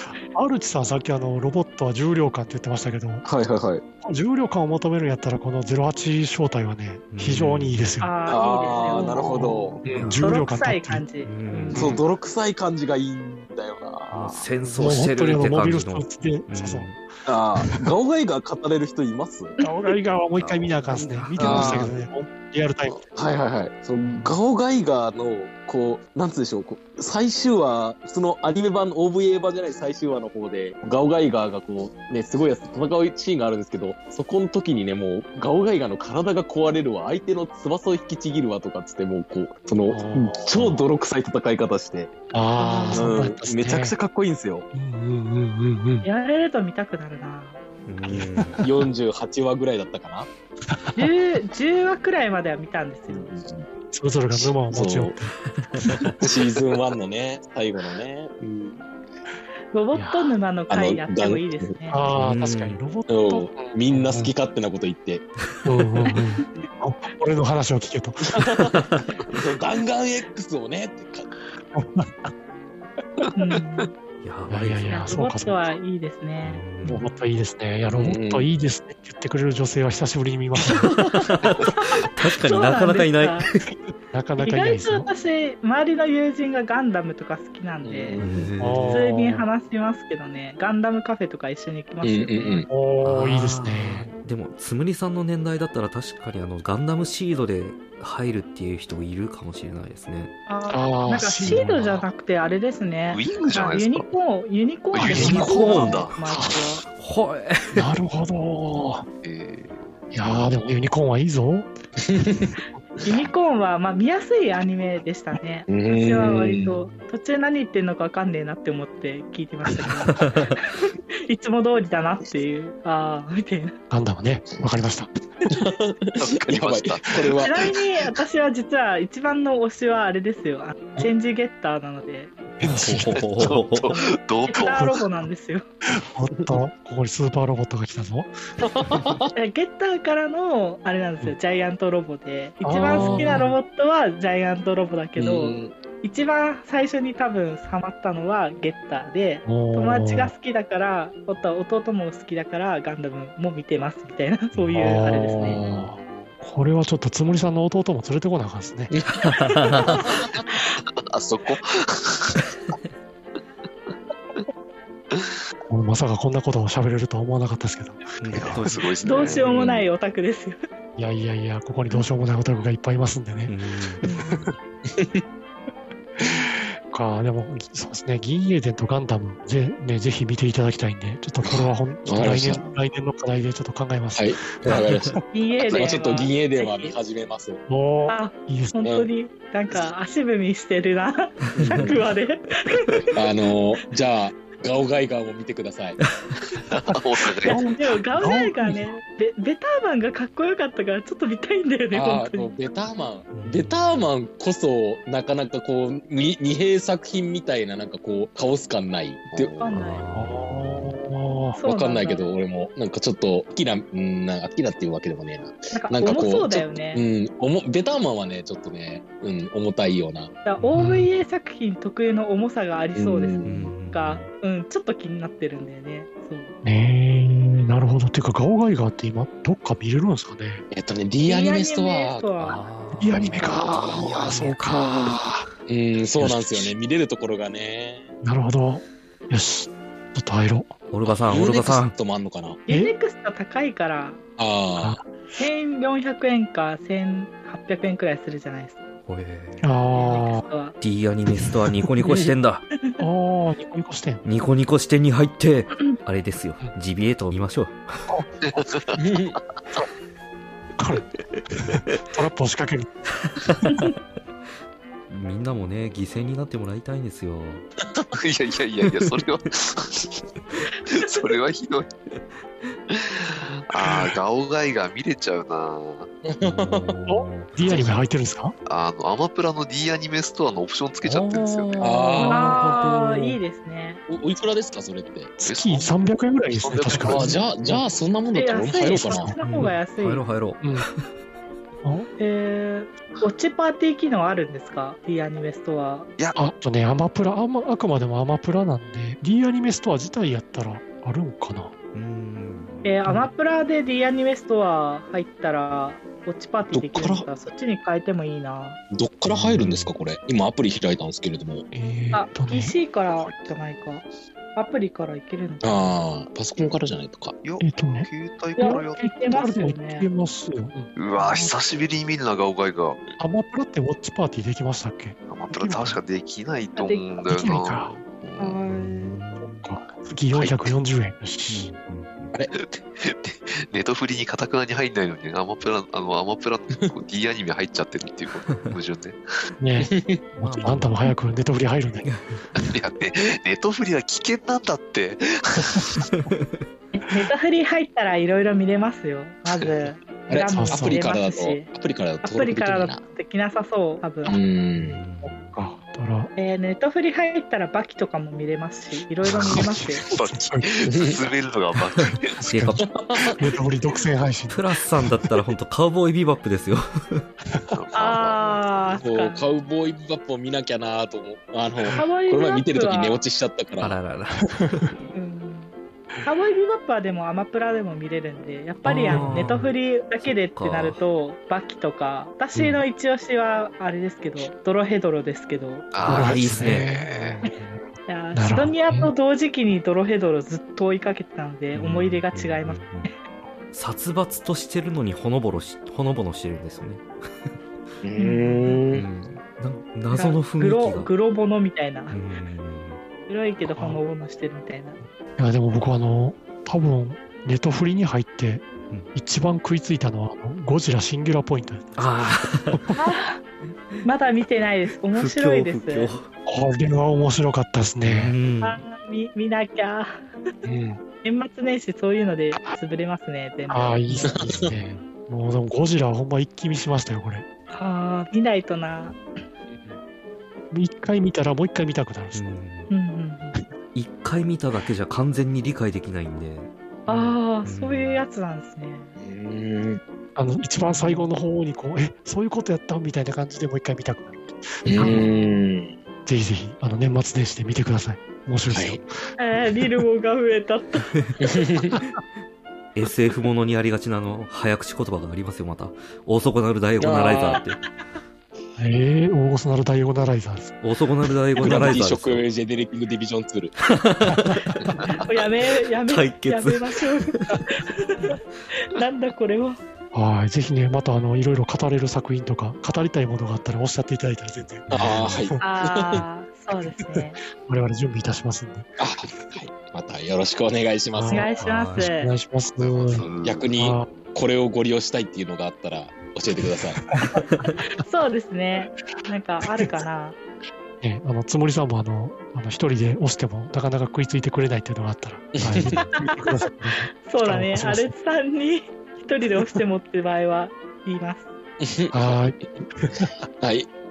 アルチさん、さっきあの、ロボットは重量感って言ってましたけど、はいはいはい。重量感を求めるんやったら、この08招待はねう、ん非常にいい ですよ。ああいいですねあーなるほど。ー重泥量感臭だいっていう感じ、んそう泥臭い感じがいいんだよもうな。戦も争うして本当にあるって感じのモビルスの。ーツで、そうそう。ああ、ガオガイが語れる人います。ガオガイガーはもう一回見なあかんっすね。見てましたけどね、リアルタイム。はいはいはい。そのガオガイガーの、こう、なんつうでしょう、こう最終話、そのアニメ版、OVA 版じゃない最終話の方で、ガオガイガーがこう、ね、すごいやつと戦うシーンがあるんですけど、そこの時にね、もう、ガオガイガーの体が壊れるわ、相手の翼を引きちぎるわとかっつって、もうこう、そのー、超泥臭い戦い方して、ーああ、うそうだっんたっすね。めちゃくちゃかっこいいんですよ。うんうんうんうんうん。やられると見たくなるなうん48話ぐらいだったかな。 10, 10話くらいまでは見たんですよそれぞれが沼を持ち寄って。シーズン1のね、最後のね。うんロボット沼の回やってもいいですねああ、うん確かに、ロボッうんト。みんな好き勝手なこと言って、うんうんうん。お俺の話を聞けと。ガンガン X をねってかうんやいやばいやいいいいやや、ロそうボかッそトうはか。いいですねロボットいいですね。いや、ロボットいいですねって言ってくれる女性は久しぶりに見ました。確かになかなかいない。そうですかなかな意かいないで外すとよ。私周りの友人がガンダムとか好きなんで、うんうん普通に話しますけどねガンダムカフェとか一緒に行きますよ、ねおお、いいですね。あー。でも、つむりさんの年代だったら確かにあの、ガンダムシードで入るっていう人いるかもしれないですね。ああーなあ、んかシードじゃなくてあれですねウィングじゃあないでユニすか。コーンユニコーンですねユニコーンだマークはほえ。なるほど。えーいやー、でもユニコーンはいいぞ。ユニコーンはまあ見やすいアニメでしたね私は割と途中何言ってんのかわかんねえなって思って聞いてましたけ どいつも通りだなっていうああみたいなガンダムね。わかりました。わかりましたや。ばいこれはちなみに私は実は一番の推しはあれですよ。あのチェンジゲッターなので、ちょっと、どゲッターロボなんですよ。おっと、ここにスーパーロボットが来たぞ。えゲッターからのあれなんですよ、ジャイアントロボで。一番好きなロボットはジャイアントロボだけど、一番最初に多分ハマったのはゲッターで友友達が好きだからおと弟も好きだからガンダムも見てますみたいなそういうあれですねこれはちょっとつむりさんの弟も連れてこなあかんですね。あそこ俺まさかこんなことを喋れるとは思わなかったですけど。うんすごいですね。どうしようもないオタクですよいやいやいや、ここにどうしようもないオタクがいっぱいいますんでね。か、でも、そうですね、銀英伝とガンダムぜ、ね、ぜひ見ていただきたいんで、ちょっとこれ はほん、ちょっわとかりま来した年、来年の課題でちょっと考えます。はい。わかりました。銀英じ伝ゃはあちょっと銀英伝は見始めます。おーあいいですね。本当になんか足踏みしてるな100話であのー、じゃあ、ガオガイガーも見てください。いおや互い。でもガウガイがねベベターマンがかっこよかったからちょっと見たいんだよねあ本ー当もにうベターマン、ベターマンこそ、なかなかこう、に二兵作品みたいな、なんかこう、カオス感ない。でわかんないおーそうわんだかんないけど、俺も、なんかちょっと、好きな、うん、なんか好きだっていうわけでもねえなな。なんんかかこう重そうだよねうん、おもベターマンはね、ちょっとね、うん、重たいような。だから OVA 作品特有の重さがありそうです、うんが、うん、ちょっと気になってるんだよね。そうねえ、なるほど。っていうか、ガオガイガーって今、どっか見れるんですかね。えっとね、D アニメストア、いいやアニメか。いや、そうか。うん、そうなんですよね。見れるところがね。なるほど。よし、ちょっと入ろう。オルガさん、オルガさん。ともあんのかな。えユネクスト高いから、あ1400円か1800円くらいするじゃないですか。ほえユネあクストは D アニメストアニコニコしてんだ。ー、あー、ニコニコしてん。ニコニコ視点に入って、あれですよ。ジビエートを見ましょう。あ。彼、トラップを仕掛ける。みんなもね、犠牲になってもらいたいんですよ。いやいやいやいや、そ れは、それはひどい。ああ、ガオガイが見れちゃうな。 D アニメ入ってるんですかあの、アマプラの D アニメストアのオプションつけちゃってるんですよね。あああ、ーいいですね。おおいくらですか、それって。月300円ぐらいですね、確あかあ、じゃあ、じゃあ、そんなもんだっでたら安い俺も入ろでうす。かそっなち。の方が安い入。ろう入ろう。うん。あえー、ウォッチパーティー機能あるんですか ?D アニメストア。あとね、アマプラあ、まあくまでもアマプラなんで、D アニメストア自体やったらあるんかな。うんえー、アマプラで D アニメストア入ったら、ウォッチパーティーできるんですかそっちに変えてもいいな。どっから入るんですか、これ。今、アプリ開いたんですけれども。えーあっと、ね、 PC からじゃないか。アプリからいけるのか。ああ、パソコンからじゃないとか。いやえっとね、携帯いやからやっいけますよいねけ。ますよ。うんうわー久しぶりに見るな、ガオガイが。アマプラってウォッチパーティーできましたっけアマプラ確かできないと思うんだでよきないなか。。うんか月440円。よしネトフリにかたくなに入んないのに、アマプラ、あの、アマプラ、こう D アニメ入っちゃってるっていうこの矛盾 ね。ねえ、もうちょっとあんたも早くネトフリ入るね。いや、ね、ネトフリは危険なんだって。ネタフリ入ったらいろいろ見れますよ。まず、あれ、ガアンもプリからだ見れまとすし、アプリからだアとプ登リ録でかきならだいなと。できなさそう、多分。うん。あ、だから、えーネットフリ入ったらバキとかも見れますし、いろいろ見れますよ。バキ。進めるのがバキ。てか、ネトフリ独占配信。プラスさんだったら本当カウボーイビバップですよ。あー、そそっうか。カウボーイビバップを見なきゃなーと思う。あの、カウこボーイビバップの前は見てるとき寝落ちしちゃった かあら。ららら。うんカウボーイビバップはでもアマプラでも見れるんで、やっぱりああのーネトフリだけでってなると、バキとか、私の一押しはあれですけど、ドロヘドロですけど、ああーいいっすね。いやなるシほどドニアと同時期にドロヘドロずっと追いかけてたので、うん思い出が違います。。殺伐としてるのにほのぼろし、ほのぼのしてるんですよね。う。うんん。な謎の雰グロ囲気グロボノみたいなが。う。ん黒いけどほのぼのしてるみたいな。いや、でも僕はあの、多分、ネトフリに入ってうん、一番食いついたのは、あのゴジラシンギュラポイントです。あまだ見てないです。あ、面白いです。不況不これは面白かったです況ね。うんあーみ見なきゃ。うん。年末年始そういうので潰れますね、全部。ああ、いいっすねいいっすね。もう、でもゴジラはほんま一気見しましたよ、これ。あー見ないとな。一回見たらもう一回見たくなるんですね。うんうんうん。一回見ただけじゃ完全に理解できないんで。あんあ、そういうやつなんですね。うんあの、一番最後の方にこう、え、そういうことやったんみたいな感じでもう一回見たくなうる。ん。ぜひぜひ、あの、年末年始で見てください。面白いですよ。えー、見るもが増えた った。 SF ものにありがちなあの、早口言葉がありますよ、また。オーソコナルダイオゴナライザーって。えー、オーゴソナルダイオゴナライザーです。オーソコナルダイオゴグナララビイティザーショでッすよ。クジェネリックディビジョンツール。やめ、やめ、対決やめましょう。なんだこれは。はい。ぜひね、また、あの、いろいろ語れる作品とか、語りたいものがあったらおっしゃっていただいたら全然、ああ、はい。ああ、そうですね。 我々準備いたしますんで。 あはい。またよろしくお願いしまおす。願いしまお願す。いします。逆にあこれをご利用したいっていうのがあったら教えてください。そうですね。なんかあるかな。ね、あの、つもりさんも、あの、あの一人で押しても、なかなか食いついてくれないっていうのがあったら、はい。見てみてください。そうだねあ。そうアそうレツさんに一人で押してもって場合は言います。はい。はい。